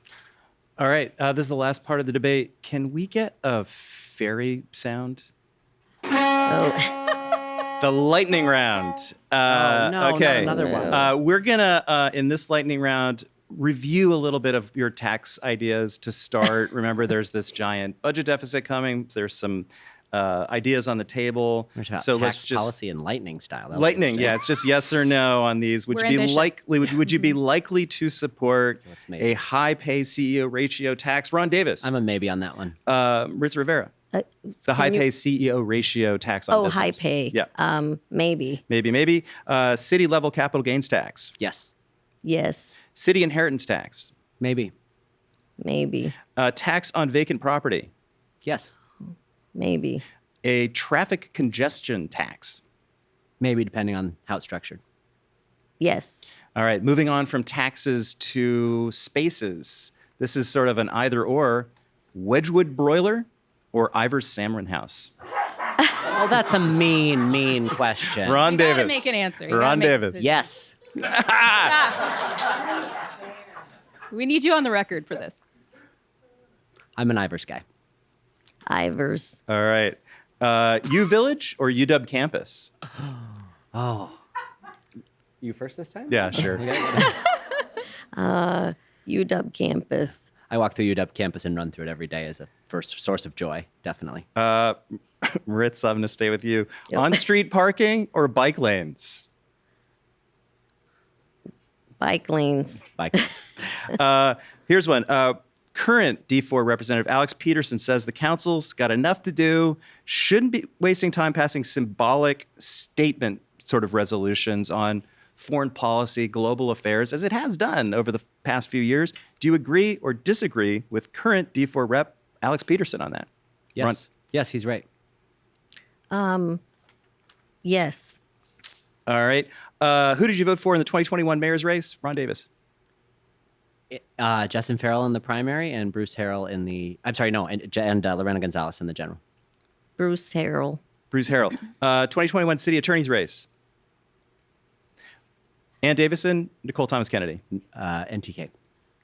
All right. Uh, this is the last part of the debate. Can we get a fairy sound? Oh, The lightning round. Uh, Oh, no, okay. not another one. Uh, we're gonna uh, in this lightning round review a little bit of your tax ideas to start. Remember, there's this giant budget deficit coming. There's some uh, ideas on the table. We're talking about So tax let's just policy and lightning style. That was lightning. interesting. Yeah, it's just yes or no on these. Would We're you be ambitious. likely? Would, would you be likely to support Let's make a it. high pay CEO ratio tax? Ron Davis. I'm a maybe on that one. uh, Ritz Rivera. uh, The high you- pay CEO ratio tax on oh, business. high pay. Yeah. Um, maybe. Maybe, maybe. Uh, city level capital gains tax, yes, Yes. city inheritance tax, maybe. Maybe. uh, tax on vacant property, Yes, Maybe. a traffic congestion tax. maybe depending on how it's structured. Yes. All right, moving on from taxes to spaces. This is sort of an either or Wedgwood broiler or Ivor Samron house. Oh, that's a mean, mean question. Ron You Davis. gotta make an answer. You gotta Ron make a Davis. decision. Yes. We need you on the record for this. I'm an Ivers guy. Ivers. All right. Uh, U Village or UW campus? You first this time? Yeah, sure. UW campus. I walk through UW campus and run through it every day as a first source of joy, definitely. Uh, Ritz, I'm going to stay with you. Yep. On street parking or bike lanes? Bike lanes. Like, Here's one. Uh, current D4 representative Alex Peterson says the council's got enough to do, shouldn't be wasting time passing symbolic statement sort of resolutions on foreign policy, global affairs, as it has done over the past few years. Do you agree or disagree with current D4 rep Alex Peterson on that? yes. Ron- Yes, he's right. Yes. All right. Uh, who did you vote for in the 2021 mayor's race? Ron Davis. Uh, Justin Farrell in the primary and Bruce Harrell in the, I'm sorry, no, and, and uh, Lorena Gonzalez in the general. Bruce Harrell. Bruce Harrell. Uh, 2021 city attorney's race. Ann Davison, Nicole Thomas Kennedy. Uh, NTK.